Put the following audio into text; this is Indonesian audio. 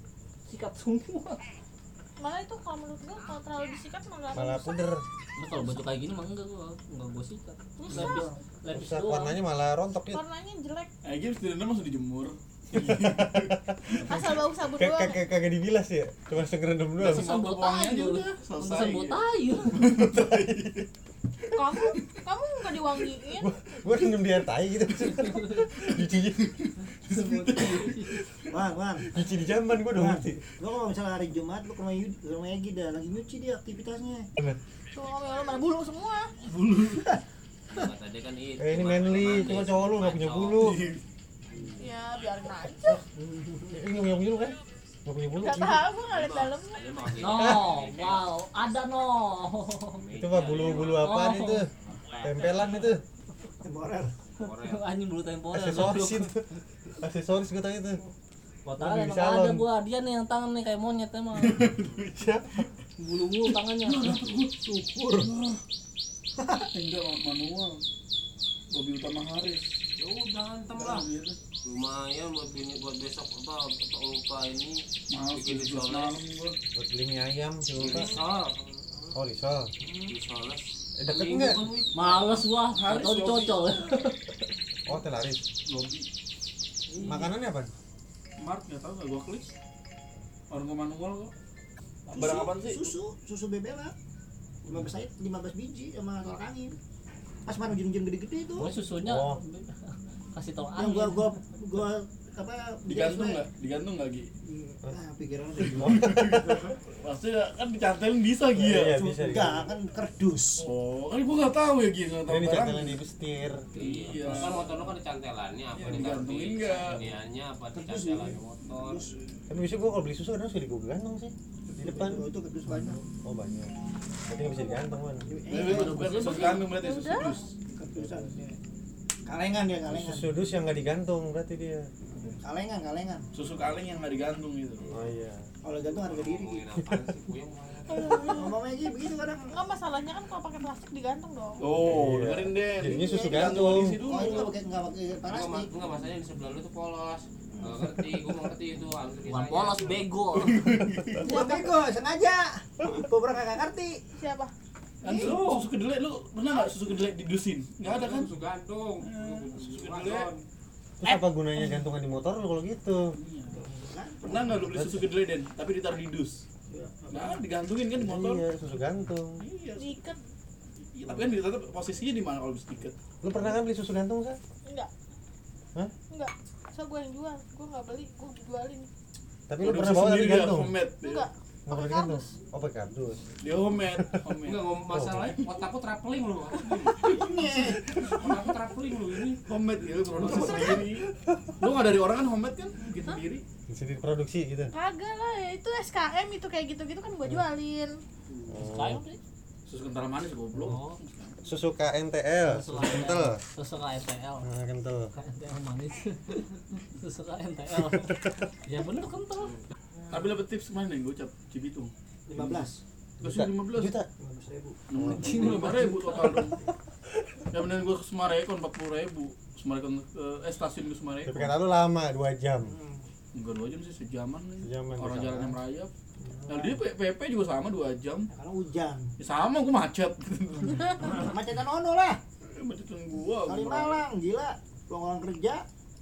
sikat semua. malah itu kalau menurut gua kalau terlalu disikat nggak Malah rusak. puder. Nah, kalau baju kayak gini mah enggak gua, enggak gua sikat. Rusak. Doang. warnanya malah rontok ya. Warnanya jelek. Eh game setidaknya masih dijemur. Asal bau sabun Kayak doang. kagak kagak dibilas ya. Cuma segerendam doang. Wangi aja tayu. udah, selesai. Buat tayu. Kamu kamu nggak diwangiin. Gua rendam di air tai gitu. Cuci Wan, wan. cuci di jamban gua dong. Lu kalau misalnya hari Jumat lu ke rumah Yud, ke rumah Egi dah lagi nyuci dia aktivitasnya. Ya lu mana bulu semua. Dia kan itu. Eh ini manly, cuma cowok lu gak punya cowok. bulu. Ya biarin aja. Ini nggak punya bulu kan? Gak punya bulu. Gak tahu gua nggak liat dalamnya. No, wow, ada no. Itu mah bulu-bulu apaan Oh. itu? Tempelan itu. Temporer. Anjing bulu temporer. Aksesoris itu. Aksesoris gue tanya tahu emang salon. ada gua dia nih yang tangan nih kayak monyet emang. Siapa? Bulu-bulu tangannya. Syukur. Enggak manual. Bobby Utama Haris. Ya udah antem lah. Lumayan buat ini buat besok apa apa lupa ini Maaf, bikin gua. Buat beli mie ayam coba. Risol. Oh, risol. Disoles. Eh, deket Seminggu nggak? Wi. Males gua, Harus atau dicocol. Oh, telaris. Makanannya apa? Mark nggak tahu nggak gua klik. Orang gua manual kok. Barang apaan sih? Susu, susu bebela. 15 sayap, 15 biji sama tolak angin. Pas mana ujung-ujung gede-gede itu. Gua susunya Oh. kasih tau Yang gua angin. gua gua apa Digantung nggak? Digantung nggak Gi? Ah, pikiran udah Maksudnya kan dicantelin bisa Gi ya? Iya, bisa Enggak, kan kerdus. Oh, kan gua nggak tahu ya Gi, nggak tahu ini cantelan di setir Iya. kan motor lu kan ada cantelannya apa Iya, digantungin di nggak? iniannya apa di cantelan motor tapi biasanya gua kalau beli susu kadang suka gue gantung sih di depan Oh, itu kerdus banyak. oh banyak tapi nggak bisa digantung kan Tapi bukan susu gantung berarti Ya susu. Kerdusan. Kalengan dia, kalengan. susu dus yang nggak digantung berarti dia Kalengan, kalengan. Susu kaleng yang nggak digantung gitu. oh iya Kalau gantung harga diri. Ngomongnya Ji, begitu kadang. Enggak masalahnya kan kalau pakai plastik digantung dong. Oh, Iya. dengerin deh. Jadinya susu gantung. Oh, itu pakai enggak pakai enggak ma- plastik. enggak masalahnya di sebelah lu tuh polos Nggak ngerti gua mau ngerti itu Bukan polos bego. Gua bego, sengaja. Gua kagak ngerti. Siapa? Kan lu susu kedelai lu pernah nggak susu kedelai didusin? Nggak ada kan? susu gantung susu susu kedelai. terus apa gunanya gantungan di motor lu kalau gitu Pernah nggak lu beli susu kedelai den? Tapi ditaruh di dus? Nah, digantungin kan di motor. iya susu gantung Iya. Diikat? Iya, Tapi kan ditata posisinya di mana kalau bisa tiket? lu pernah kan beli susu gantung sah Enggak. Hah? Enggak. So gue yang jual, gue nggak beli, gue jualin. tapi lu pernah bawa tapi gantung. Enggak. Gantung kardus. oh pakai kardus Dia homemade, homemade. enggak ngomong masalahnya otakku traveling lu otakku traveling lu ini Homemade gitu, produksi sendiri. Lu nggak dari orang kan homemade kan? Gitu sendiri. bisa diproduksi gitu Kagak lah, ya itu SKM itu kayak gitu-gitu kan gue jualin. Kayak sih. Susu kental manis goblok. Oh, susu KNTL susu susu kental Susu KNTL. nah kental KNTL manis. Susu KNTL. Ya bener kental. Tapi dapat tips ke mana nih? Gocap Cibitung. 15. Kasih 15 juta 15 ribu. Ini lima ribu total dong. Ya bener gue ke Sumarekon 40 ribu. Sumarekon ke eh stasiun ke tapi Sumarekon. kata lu lama dua jam Enggak dua jam sih sejaman nih. Sejaman, Orang jalan yang merayap. Nah, dia P- PP juga sama dua jam. Karena hujan. Ya sama gue macet. Macetan ono lah. Macetan gua. Kali Malang, gila. Pulang orang kerja.